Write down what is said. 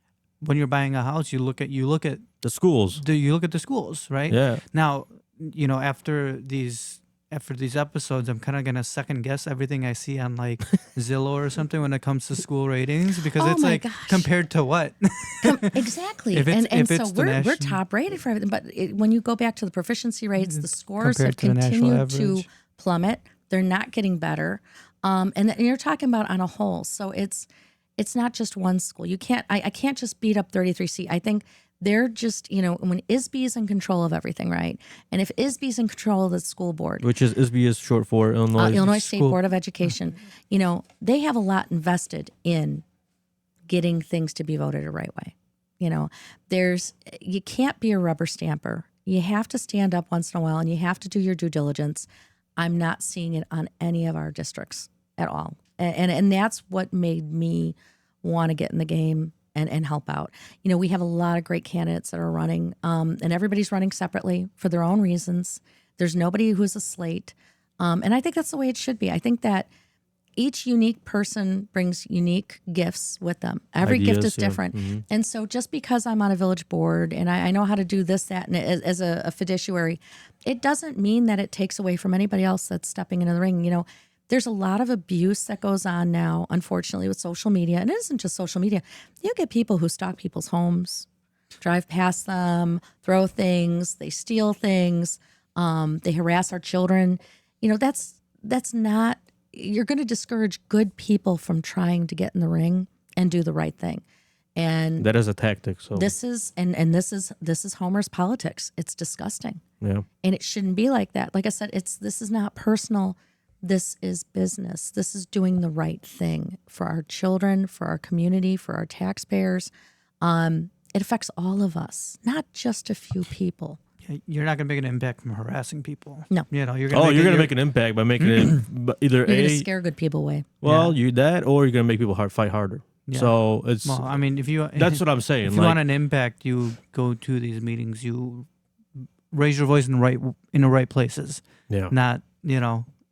when you're buying a house, you look at you look at the schools. do you look at the schools, right? Yeah. Now, you know, after these after these episodes, I'm kind of gonna second guess everything I see on like Zillow or something when it comes to school ratings because Oh it's my like gosh. compared to what? exactly. If it's- and and if so it's the we're, we're national- top rated for everything. But it, when you go back to the proficiency rates, the scores have compared to the national continued to average. plummet. They're not getting better. Um, and, th- and you're talking about on a whole. So it's it's not just one school. You can't I, I can't just beat up 33C. I think they're just, you know, when ISB is in control of everything, right? And if ISB is in control of the school board, Which is ISB is short for Illinois, uh, Illinois State School- Board of Education, you know, they have a lot invested in getting things to be voted a right way. You know, there's you can't be a rubber stamper. You have to stand up once in a while and you have to do your due diligence. I'm not seeing it on any of our districts at all. And and, and that's what made me want to get in the game and, and help out. You know, we have a lot of great candidates that are running, um, and everybody's running separately for their own reasons. There's nobody who's a slate. Um, and I think that's the way it should be. I think that each unique person brings unique gifts with them. Every gift Ideas, is yeah. Mm-hmm. different. And so just because I'm on a village board and I, I know how to do this, that, and as, as a, a fiduciary, it doesn't mean that it takes away from anybody else that's stepping into the ring. You know, there's a lot of abuse that goes on now, unfortunately, with social media. And it isn't just social media. You get people who stalk people's homes, drive past them, throw things, they steal things, um, they harass our children. You know, that's that's not you're going to discourage good people from trying to get in the ring and do the right thing. And That is a tactic. So this is and and this is this is Homer's politics. It's disgusting yeah, Oh, and it shouldn't be like that like i said it's this is not personal this is business this is doing the right thing for our children for our community for our taxpayers um, it affects all of us not just a few people Yeah, You're not gonna make an impact from harassing people. No. You know, you're gonna. Oh, make you're it gonna your- make an impact by making it b- either you're going to a scare good people away well, you that, or you're gonna make people hard fight harder. So it's Well, I mean, if you that's what I'm saying. if you like, want an impact, you go to these meetings. You raise your voice in the right in the right places, yeah, not you know.